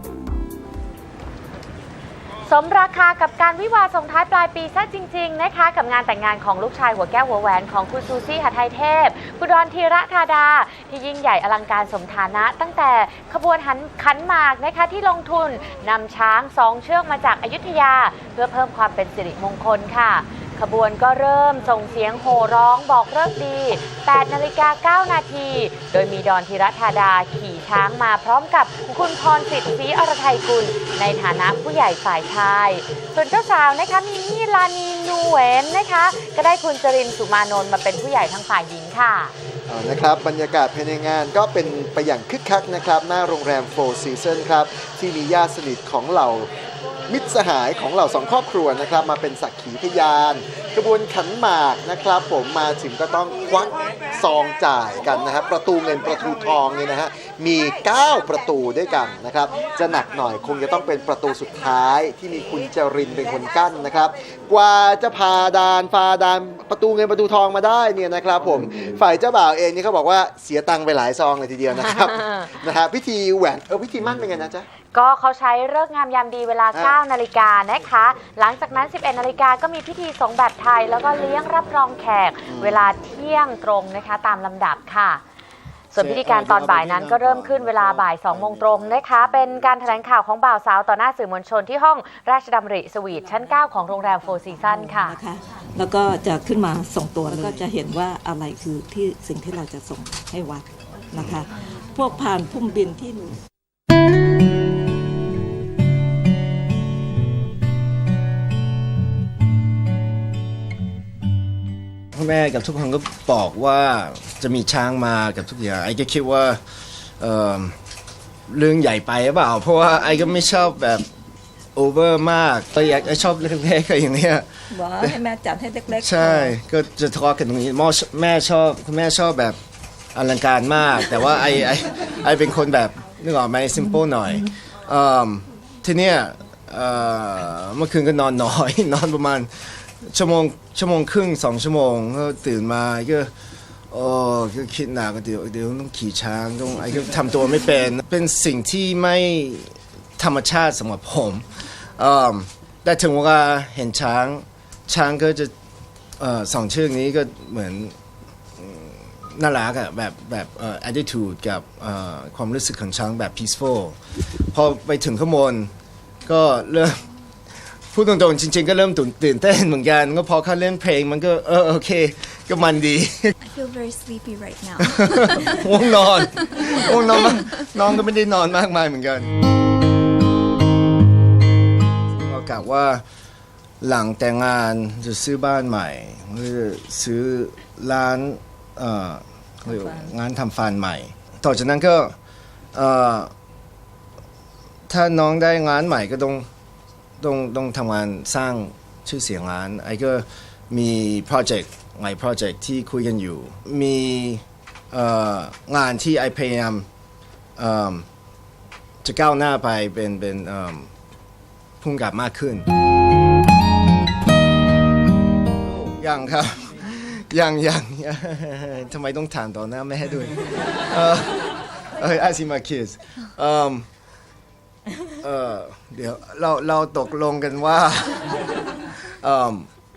สมราคากับการวิวาส่งท้ายปลายปีซะจริง ๆ นะคะ กับงานแต่งงานของลูกชายหัวแก้วหัวแหวนของคุณซูซี่หทัยเทพ คุณดอนธีระธาดา ที่ยิ่งใหญ่อลังการสมฐานะ ตั้งแต่ขบวนหันขันหมากนะคะที่ลงทุนนำช้างสองเชือกมาจากอายุทยา เพื่อเพิ่มความเป็นสิริมงคลค่ะ ขบวนก็เริ่มส่งเสียงโห่ร้องบอกเลิกดี 8 นาฬิกา 9 นาที โดยมีดอนธีรธาดาขี่ช้างมาพร้อมกับคุณพรสิทธิ์ศรีอรไทยกุล ในฐานะผู้ใหญ่ฝ่ายชาย ส่วนเจ้าสาวนะคะมีมี่ลานีนูเวนนะคะ ก็ได้คุณจรินสุมานนท์มาเป็นผู้ใหญ่ทางฝ่ายหญิงค่ะนะครับบรรยากาศภายในงานก็เป็นไปอย่างคึกคักนะครับ หน้าโรงแรม Four Seasons ครับ ที่มีญาติสนิทของเหล่า มิตรสหายของเหล่าสองครอบครัวนะครับ มาเป็นสักขีพยานกระบวนขันหมากนะครับ ผมมาถึงก็ต้องควักซองจ่ายกันนะครับประตูเงินประตูทองเนี่ยนะฮะมี 9 ประตูด้วยกันนะครับ จะหนักหน่อยคงจะต้องเป็นประตูสุดท้ายที่มีคุณจรินเป็นคนกั้นนะครับ กว่าจะพาดานฟาดานประตูเงินประตูทองมาได้เนี่ยนะครับผมฝ่ายเจ้าบ่าวเองนี่เขาบอกว่าเสียตังค์ไปหลายซองเลยทีเดียวนะครับนะฮะพิธีแหวนเออพิธีมั่นเป็นไงนะจ๊ะ ก็เขาใช้เลิกษ์งามยามดีเวลาอ่า9 นาฬิกานะคะ หลังจากนั้น 11 นาฬิกาก็มีพิธีสงฆ์แบบไทย แล้วก็เลี้ยงรับรองแขก เวลาเที่ยงตรงนะคะ ตามลำดับค่ะ ส่วนพิธีการตอนบ่ายนั้นก็เริ่มขึ้นเวลาบ่าย2โมงตรงนะคะ เป็นการแถลงข่าวของบ่าวสาวต่อหน้าสื่อมวลชนที่ห้องราชดำริสวีทชั้น 9 ของโรงแรมโฟร์ซีซันค่ะ นะคะแล้วก็จะขึ้นมาส่งตัวแล้วก็จะเห็นว่าอะไรคือที่สิ่งที่เราจะส่งให้วัดนะคะ พวกผ่านพุ่มบินที่ พ่อแม่กับทุกคนก็บอกว่าจะมีช้างมากับทุกอย่างไอ้ก็คิดว่าเอ่อเรื่องใหญ่ไปหรือเปล่า เพราะว่าไอ้ก็ไม่ชอบแบบโอเวอร์มากก็อยากไอ้ชอบเล็กๆอะไรอย่างเงี้ยบอกให้แม่จัดให้เล็กๆใช่ก็จะทะเลาะกันตรงนี้มอแม่ชอบคุณแม่ชอบแบบอลังการมาก แต่ว่าไอ้ไอ้ไอ้เป็นคนแบบนึกออกไหม simple หน่อยเอิ่มทีเนี้ยเอ่อเมื่อคืนก็นอนน้อย นอนประมาณ ชั่วโมงชั่วโมงครึ่งสองชั่วโมงก็ตื่นมาก็โอ้ก็คิดหนักเดี๋ยวเดี๋ยวต้องขี่ช้างต้องไอ้ก็ทำตัวไม่เป็น เป็นสิ่งที่ไม่ธรรมชาติสำหรับผมแต่ถึงเวลาเห็นช้างช้างก็จะออสองเชือกนี้ก็เหมือนน่ารักอะแบบแบบเอ่อ attitude กับความรู้สึกของช้างแบบ peaceful พอไปถึงข้างบนก็เริ่ม พูดตรงๆจริง ๆ ก็เริ่มตื่นตื่นเต้นเหมือนกัน ก็พอเขาเล่นเพลงมันก็เออโอเค ก็มันดี I feel very sleepy right now. ง่วงนอนง่วงนอนมากน้องก็ไม่ได้นอนมากมายเหมือนกันก็กะว่าหลังแต่งงานจะซื้อบ้านใหม่ก็จะซื้อร้านเอ่อเขาเรียกว่างานทำฟันใหม่ ต่อจากนั้นก็เอ่อถ้าน้องได้งานใหม่ก็ต้อง ต้องต้องทำงานสร้างชื่อเสียงร้านไอ้ก็มีโปรเจกต์หลายโปรเจกต์ที่คุยกันอยู่ มีงานที่ไอพยายามจะก้าวหน้าไปเป็นเป็นพุ่งกับมากขึ้น ยังครับ ยังยังยังทำไมต้องถามต่อหน้าแม่ด้วยเออเออ I see my kids เอิ่มเออเดี๋ยวเราเราตกลงกันว่าเอิ่ม